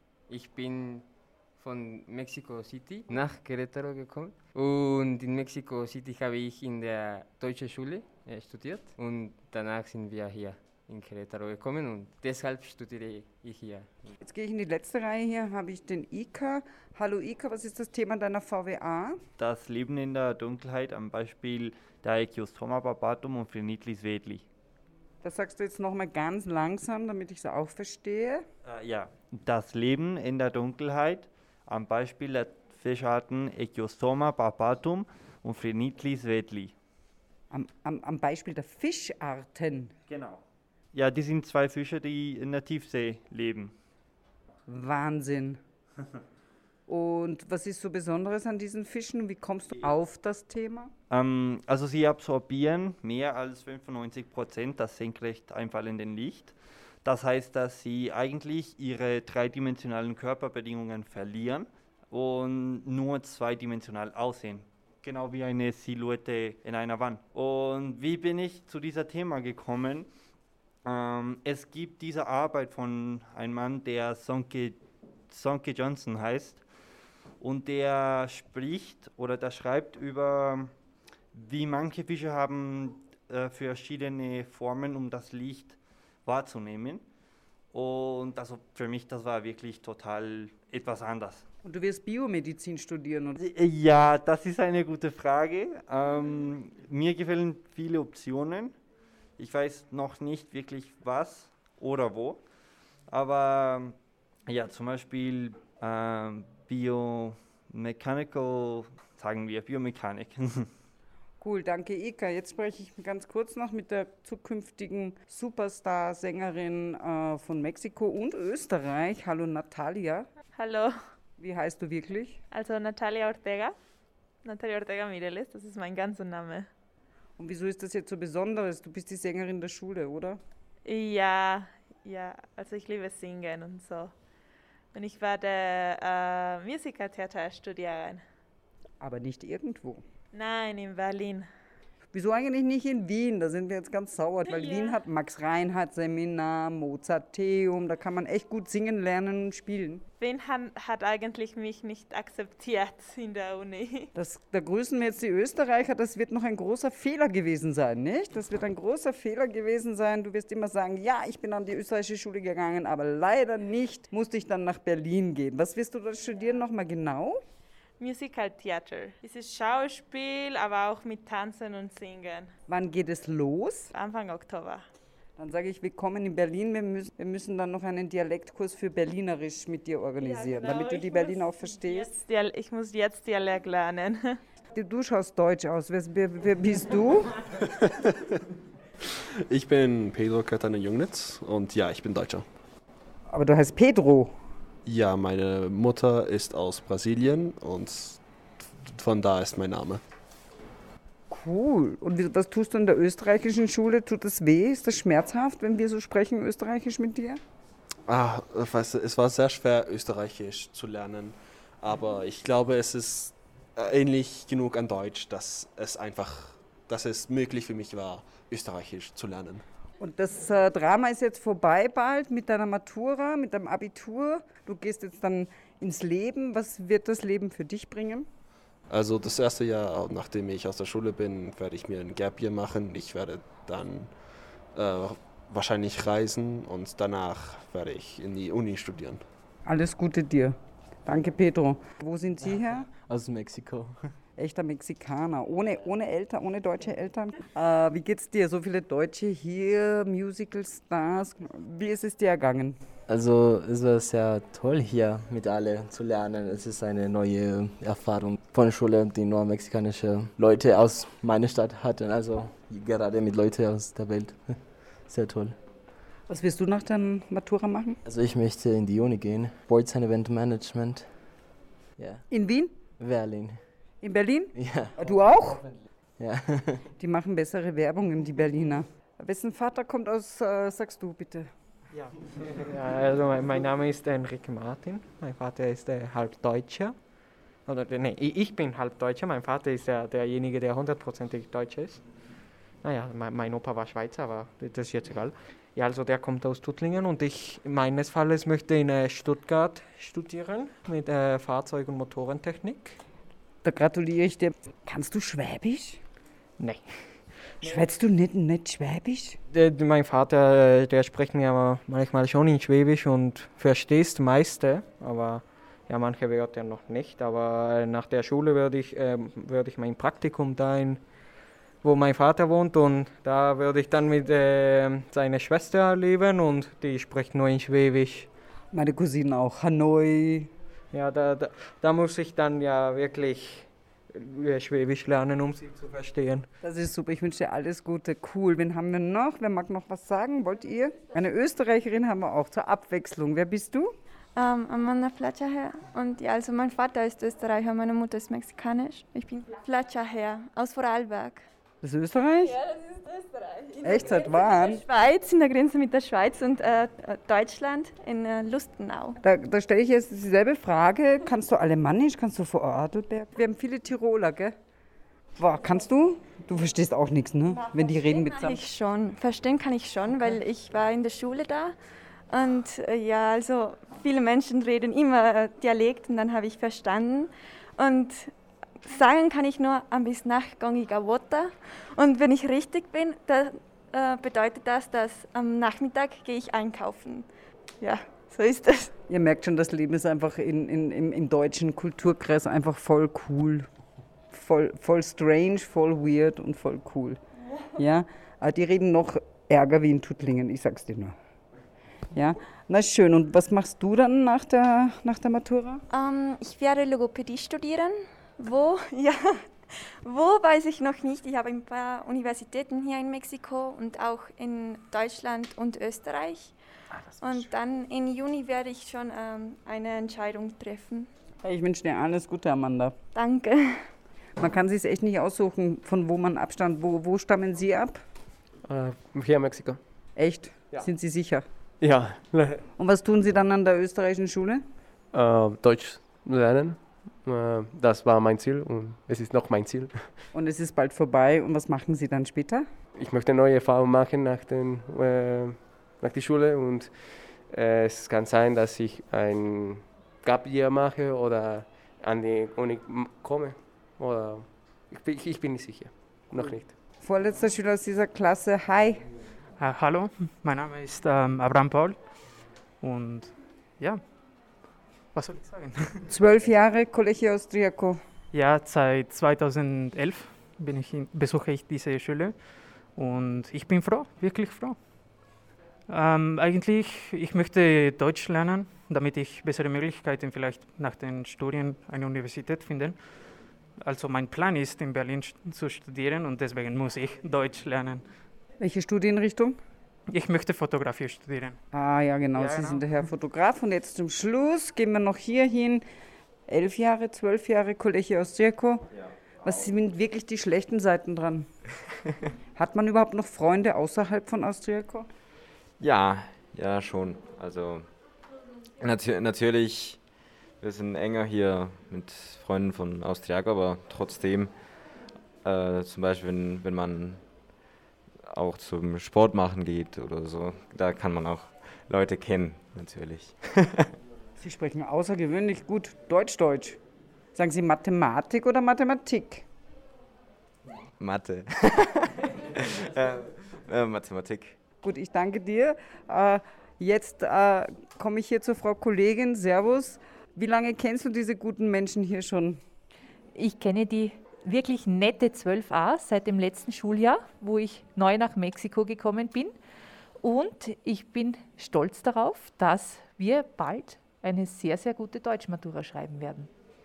ich bin von Mexico City nach Querétaro gekommen. Und in Mexico City habe ich in der deutschen Schule äh, studiert und danach sind wir hier in Querétaro gekommen und deshalb studiere ich hier. Jetzt gehe ich in die letzte Reihe hier, habe ich den Ika. Hallo Ika, was ist das Thema deiner VWA? Das Leben in der Dunkelheit am Beispiel der Echiostoma barbatum und Phrenitlis vedli. Das sagst du jetzt nochmal ganz langsam, damit ich es auch verstehe. Äh, ja, das Leben in der Dunkelheit am Beispiel der Fischarten Echiostoma barbatum und Phrenitlis vedli. Am, am, am Beispiel der Fischarten. Genau. Ja, die sind zwei Fische, die in der Tiefsee leben. Wahnsinn. Und was ist so Besonderes an diesen Fischen? Wie kommst du auf das Thema? Ähm, also sie absorbieren mehr als 95 Prozent das senkrecht einfallenden Licht. Das heißt, dass sie eigentlich ihre dreidimensionalen Körperbedingungen verlieren und nur zweidimensional aussehen. Genau wie eine Silhouette in einer Wand. Und wie bin ich zu diesem Thema gekommen? Ähm, es gibt diese Arbeit von einem Mann, der Sonke, Sonke Johnson heißt. Und der spricht oder der schreibt über, wie manche Fische haben äh, verschiedene Formen, um das Licht wahrzunehmen. Und also für mich, das war wirklich total etwas anders. Und du wirst Biomedizin studieren, oder? Ja, das ist eine gute Frage. Ähm, mir gefallen viele Optionen. Ich weiß noch nicht wirklich was oder wo. Aber ja, zum Beispiel ähm, Biomechanical, sagen wir, Biomechanik. Cool, danke Ika. Jetzt spreche ich ganz kurz noch mit der zukünftigen Superstar-Sängerin äh, von Mexiko und Österreich. Hallo Natalia. Hallo. Wie heißt du wirklich? Also Natalia Ortega. Natalia Ortega Mireles, das ist mein ganzer Name. Und wieso ist das jetzt so Besonderes? Du bist die Sängerin der Schule, oder? Ja, ja, also ich liebe Singen und so. Und ich werde äh, Musicaltheater studieren. Aber nicht irgendwo. Nein, in Berlin. Wieso eigentlich nicht in Wien? Da sind wir jetzt ganz sauer, weil Ja. Wien hat Max Reinhardt Seminar, Mozarteum, da kann man echt gut singen, lernen und spielen. Wien hat, hat eigentlich mich nicht akzeptiert in der Uni. Das, da grüßen wir jetzt die Österreicher, das wird noch ein großer Fehler gewesen sein, nicht? Das wird ein großer Fehler gewesen sein. Du wirst immer sagen, ja, ich bin an die österreichische Schule gegangen, aber leider nicht, musste ich dann nach Berlin gehen. Was wirst du da studieren nochmal genau? Musicaltheater. Es ist Schauspiel, aber auch mit Tanzen und Singen. Wann geht es los? Anfang Oktober. Dann sage ich, willkommen in Berlin. Wir müssen, wir müssen dann noch einen Dialektkurs für Berlinerisch mit dir organisieren, genau. damit du Ich die Berlin muss auch verstehst. Jetzt ich muss jetzt Dialekt lernen. Du, du schaust deutsch aus. Wer, wer, wer bist du? Ich bin Pedro Catana Jungnitz und ja, ich bin Deutscher. Aber du heißt Pedro. Ja, meine Mutter ist aus Brasilien und von da ist mein Name. Cool. Und was tust du in der österreichischen Schule? Tut das weh? Ist das schmerzhaft, wenn wir so sprechen österreichisch mit dir? Ah, weißt du, es war sehr schwer, Österreichisch zu lernen, aber ich glaube, es ist äh, ähnlich genug an Deutsch, dass es einfach, dass es möglich für mich war, Österreichisch zu lernen. Und das äh, Drama ist jetzt vorbei bald mit deiner Matura, mit deinem Abitur. Du gehst jetzt dann ins Leben. Was wird das Leben für dich bringen? Also das erste Jahr, nachdem ich aus der Schule bin, werde ich mir ein Gap Year machen. Ich werde dann äh, wahrscheinlich reisen und danach werde ich in die Uni studieren. Alles Gute dir. Danke, Pedro. Wo sind Sie her? Aus Mexiko. Echter Mexikaner, ohne, ohne Eltern, ohne deutsche Eltern. Äh, wie geht's dir? So viele Deutsche hier, Musical-Stars. Wie ist es dir ergangen? Also es war sehr toll hier mit alle zu lernen. Es ist eine neue Erfahrung von der Schule, die nur mexikanische Leute aus meiner Stadt hatten. Also gerade mit Leuten aus der Welt. Sehr toll. Was wirst du nach der Matura machen? Also ich möchte in die Uni gehen. Sports and Event Management. Ja. In Wien? Berlin. In Berlin? Ja. Du auch? Ja. Die machen bessere Werbung, die Berliner. Wessen Vater kommt aus, äh, sagst du bitte? Ja, ja also mein, mein Name ist Enrique Martin. Mein Vater ist äh, halb Deutscher. Oder nee, ich bin halb Deutscher. Mein Vater ist der, derjenige, der hundertprozentig Deutsch ist. Naja, mein, mein Opa war Schweizer, aber das ist jetzt egal. Ja, also der kommt aus Tuttlingen und ich meines Falles möchte in äh, Stuttgart studieren mit äh, Fahrzeug- und Motorentechnik. Da gratuliere ich dir. Kannst du Schwäbisch? Nein. Schwätzt du nicht, nicht Schwäbisch? Der, mein Vater, äh, der spricht mir aber manchmal schon in Schwäbisch und verstehst meiste, aber ja, manche Wörter noch nicht. Aber äh, nach der Schule würde ich, ähm, würde ich mein Praktikum da in, wo mein Vater wohnt und da würde ich dann mit äh, seiner Schwester leben und die spricht nur in Schwäbisch. Meine Cousine auch. Hanoi. Ja, da, da, da muss ich dann ja wirklich äh, Schwäbisch lernen, um sie zu verstehen. Das ist super. Ich wünsche dir alles Gute. Cool. Wen haben wir noch? Wer mag noch was sagen? Wollt ihr? Eine Österreicherin haben wir auch zur Abwechslung. Wer bist du? Ähm, Amanda Flatscherherr. Und ja, also mein Vater ist Österreicher, meine Mutter ist mexikanisch. Ich bin Flatscherherr aus Vorarlberg. Das ist Österreich? Ja, das ist Österreich. In Echt, seit wann? Mit der Schweiz, in der Grenze mit der Schweiz und äh, Deutschland in äh, Lustenau. Da, da stelle ich jetzt dieselbe Frage. Kannst du Alemannisch? Kannst du Vorarlberg? Wir haben viele Tiroler, gell? Boah, kannst du? Du verstehst auch nichts, ne? Wenn die reden mit Kann ich schon. Verstehen kann ich schon, weil ich war in der Schule da. Und äh, ja, also viele Menschen reden immer äh, Dialekt und dann habe ich verstanden. Und sagen kann ich nur am bis nach gongiga Wota. Und wenn ich richtig bin, dann äh, bedeutet das, dass am Nachmittag gehe ich einkaufen. Ja, so ist es. Ihr merkt schon, das Leben ist einfach in, in, im, im deutschen Kulturkreis einfach voll cool. Voll, voll strange, voll weird und voll cool. Ja, aber die reden noch ärger wie in Tuttlingen, ich sag's dir nur. Ja, na schön. Und was machst du dann nach der, nach der Matura? Ähm, ich werde Logopädie studieren. Wo? Ja. Wo weiß ich noch nicht. Ich habe ein paar Universitäten hier in Mexiko und auch in Deutschland und Österreich. und dann im Juni werde ich schon ähm, eine Entscheidung treffen. Ich wünsche dir alles Gute, Amanda. Danke. Man kann sich echt nicht aussuchen, von wo man abstammt. Wo, wo stammen Sie ab? Äh, hier in Mexiko. Echt? Ja. Sind Sie sicher? Ja. Und was tun Sie dann an der österreichischen Schule? Äh, Deutsch lernen. Äh, das war mein Ziel und es ist noch mein Ziel. Und es ist bald vorbei. Und was machen Sie dann später? Ich möchte neue Erfahrungen machen nach, den, äh, nach der Schule und äh, es kann sein, dass ich ein Gap Year mache oder an die Uni komme. Oder ich, bin- ich bin nicht sicher. Noch nicht. Vorletzter Schüler aus dieser Klasse. Hi. Ah, hallo, mein Name ist ähm, Abraham Paul und ja, was soll ich sagen? Zwölf Jahre Collegio Austriaco. Ja, seit 2011 bin ich in, besuche ich diese Schule und ich bin froh, wirklich froh. Ähm, eigentlich, ich möchte Deutsch lernen, damit ich bessere Möglichkeiten vielleicht nach den Studien eine Universität finde. Also mein Plan ist, in Berlin zu studieren und deswegen muss ich Deutsch lernen. Welche Studienrichtung? Ich möchte Fotografie studieren. Ah ja, genau, Ja, Sie genau. sind der Herr Fotograf. Und jetzt zum Schluss gehen wir noch hier hin. Elf Jahre, zwölf Jahre Collegio Austriaco. Was sind wirklich die schlechten Seiten dran? Hat man überhaupt noch Freunde außerhalb von Austriaco? Ja, ja, schon. Also natür natürlich, wir sind enger hier mit Freunden von Austriaco, aber trotzdem, äh, zum Beispiel, wenn, wenn man auch zum Sport machen geht oder so, da kann man auch Leute kennen, natürlich. Sie sprechen außergewöhnlich gut Deutsch-Deutsch. Sagen Sie Mathematik oder Mathematik? Mathe. äh, äh, Mathematik. Gut, ich danke dir. Äh, jetzt äh, komme ich hier zur Frau Kollegin. Servus. Wie lange kennst du diese guten Menschen hier schon? Ich kenne die wirklich nette 12a seit dem letzten Schuljahr, wo ich neu nach Mexiko gekommen bin. Und ich bin stolz darauf, dass wir bald eine sehr, sehr gute Deutschmatura schreiben werden.